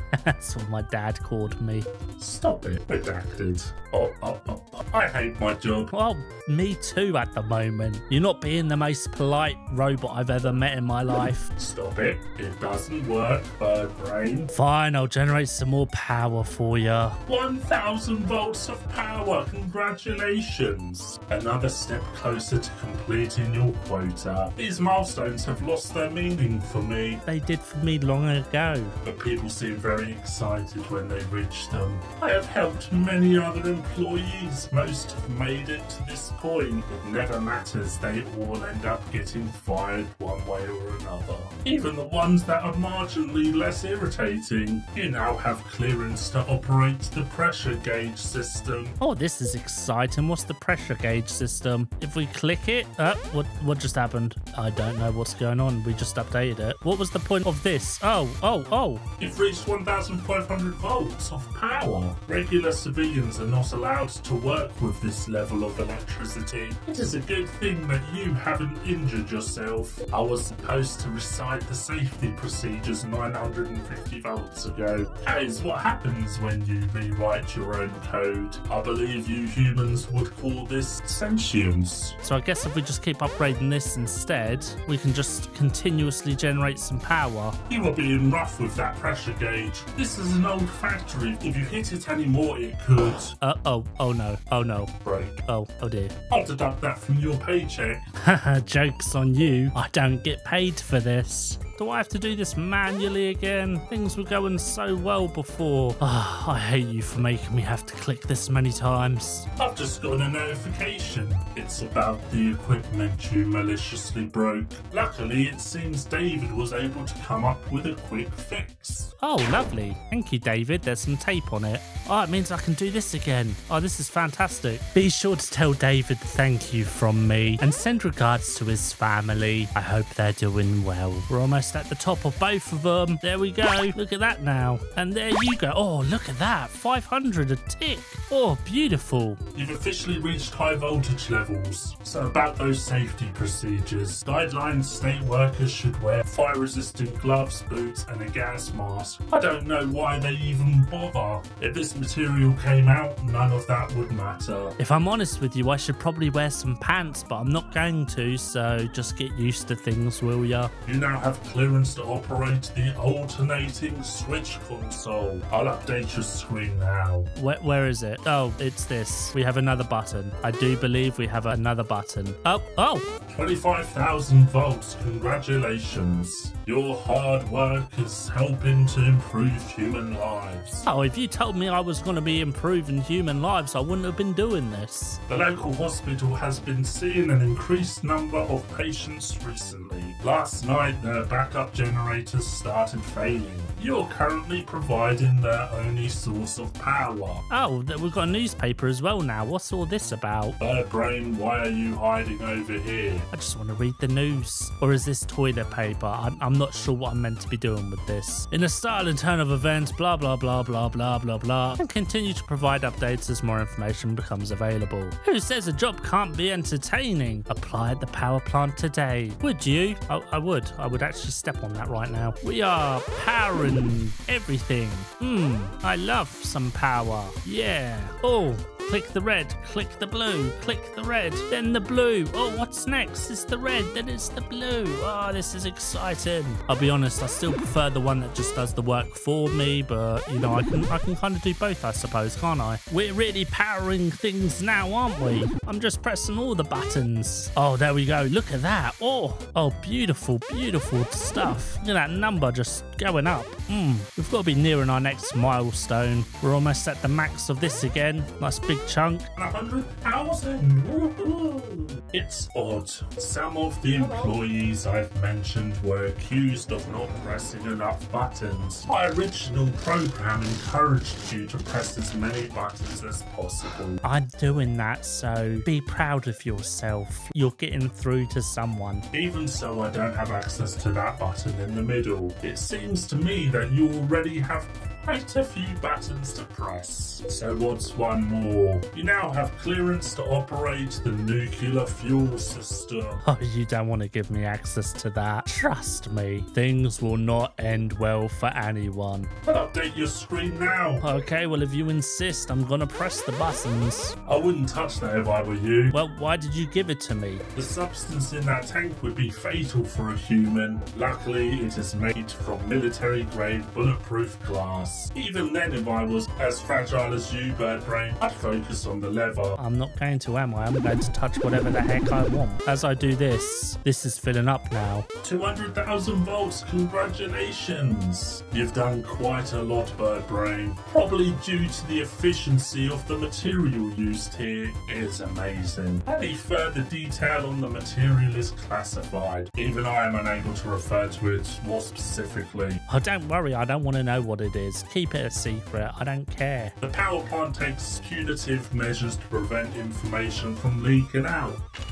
That's what my dad called me. Stop it, redacted. Oh, oh, oh, oh. I hate my job. Well, me too at the moment. You're not being the most polite robot I've ever met in my life. Stop it. It doesn't work, bird brain. Fine, I'll generate some more power for you. 1000 volts of power. Congratulations. Another step closer to completing your quota. These milestones have lost their meaning for me, They did for me long ago. but people seem very excited when they reach them. I have helped many other employees. Most have made it to this point. It never matters. They all end up getting fired one way or another. Even the ones that are marginally less irritating. You now have clearance to operate the pressure gauge system. Oh, this is exciting. What's the pressure gauge system? If we click it, uh, what what just happened? I don't know what's going on. We just updated it. What was the point of this? Oh, oh, oh. You've reached 1,500 volts of power. Regular civilians are not allowed to work with this level of electricity. It is a good thing that you haven't injured yourself. I was supposed to recite the safety procedures 950 volts ago. That is what happens when you rewrite your own code. I believe you humans would call this sentience. So I guess if we just keep upgrading this instead, we can just continuously generate some power. You are being rough with that pressure gauge. This is an old factory. If you hit it anymore, it could Uh oh, oh no, oh no, break. oh, oh dear. I'll deduct that from your paycheck. Haha, joke's on you. I don't get paid for this. Do I have to do this manually again? Things were going so well before. Ah, I hate you for making me have to click this many times. I've just got a notification. It's about the equipment you maliciously broke. Luckily, it seems David was able to come up with a quick fix. Oh, lovely. Thank you, David. There's some tape on it. Oh, it means I can do this again. Oh, this is fantastic. Be sure to tell David thank you from me and send regards to his family. I hope they're doing well. We're almost at the top of both of them. There we go. Look at that now. And there you go. Oh, look at that. 500 a tick. Oh, beautiful. You've officially reached high voltage levels. So, about those safety procedures, guidelines state workers should wear fire resistant gloves, boots, and a gas mask. I don't know why they even bother. If this material came out, none of that would matter. If I'm honest with you, I should probably wear some pants, but I'm not going to, so just get used to things, will ya? You now have clearance to operate the alternating switch console. I'll update your screen now. Where, where is it? Oh, it's this. We have another button. I do believe we have another button. Oh, oh! 25,000 volts, congratulations. Your hard work is helping to improve human lives. Oh, if you told me I was going to be improving human lives, I wouldn't have been doing this. The local hospital has been seeing an increased number of patients recently. Last night, their backup generators started failing. You're currently providing their only source of power. Oh, we've got a newspaper as well now. What's all this about? Bird Brain, why are you hiding over here? I just want to read the news. Or is this toilet paper? I'm, I'm not sure what I'm meant to be doing with this. In a style and turn of events, blah, blah, blah, blah, blah, blah, blah. And continue to provide updates as more information becomes available. Who says a job can't be entertaining? Apply at the power plant today. Would you? I, I would. I would actually step on that right now. We are powering and everything. Hmm, I love some power. Yeah. Oh, click the red, click the blue, click the red, then the blue. Oh, what's next? It's the red, then it's the blue. Oh, this is exciting. I'll be honest, I still prefer the one that just does the work for me, but you know, I can I can kind of do both, I suppose, can't I? We're really powering things now, aren't we? I'm just pressing all the buttons. Oh, there we go. Look at that. Oh, oh, beautiful, beautiful stuff. Look at that number just going up. Hmm, we've got to be nearing our next milestone. We're almost at the max of this again. Nice big chunk. Hundred thousand. It's odd. Some of the employees I've mentioned were accused of not pressing enough buttons. My original program encouraged you to press as many buttons as possible. I'm doing that, so be proud of yourself. You're getting through to someone. Even so, I don't have access to that button in the middle. It seems to me that you already have quite a few buttons to press. So what's one more? You now have clearance to operate the nuclear fuel system. Oh, you don't want to give me access to that. Trust me, things will not end well for anyone. I'll update your screen now. Okay, well, if you insist, I'm gonna press the buttons. I wouldn't touch that if I were you. Well, why did you give it to me? The substance in that tank would be fatal for a human. Luckily, it is made from military grade bulletproof glass. Even then, if I was as fragile as you, Bird Brain, I'd focus on the lever. I'm not going to, am I? I'm going to touch whatever the heck I want. As I do this, this is filling up now. 200,000 volts, congratulations! You've done quite a lot, Bird Brain. Probably due to the efficiency of the material used here is amazing. Any further detail on the material is classified. Even I am unable to refer to it more specifically. Oh, don't worry, I don't want to know what it is. Keep it a secret. I don't care. The power plant takes punitive measures to prevent information from leaking out.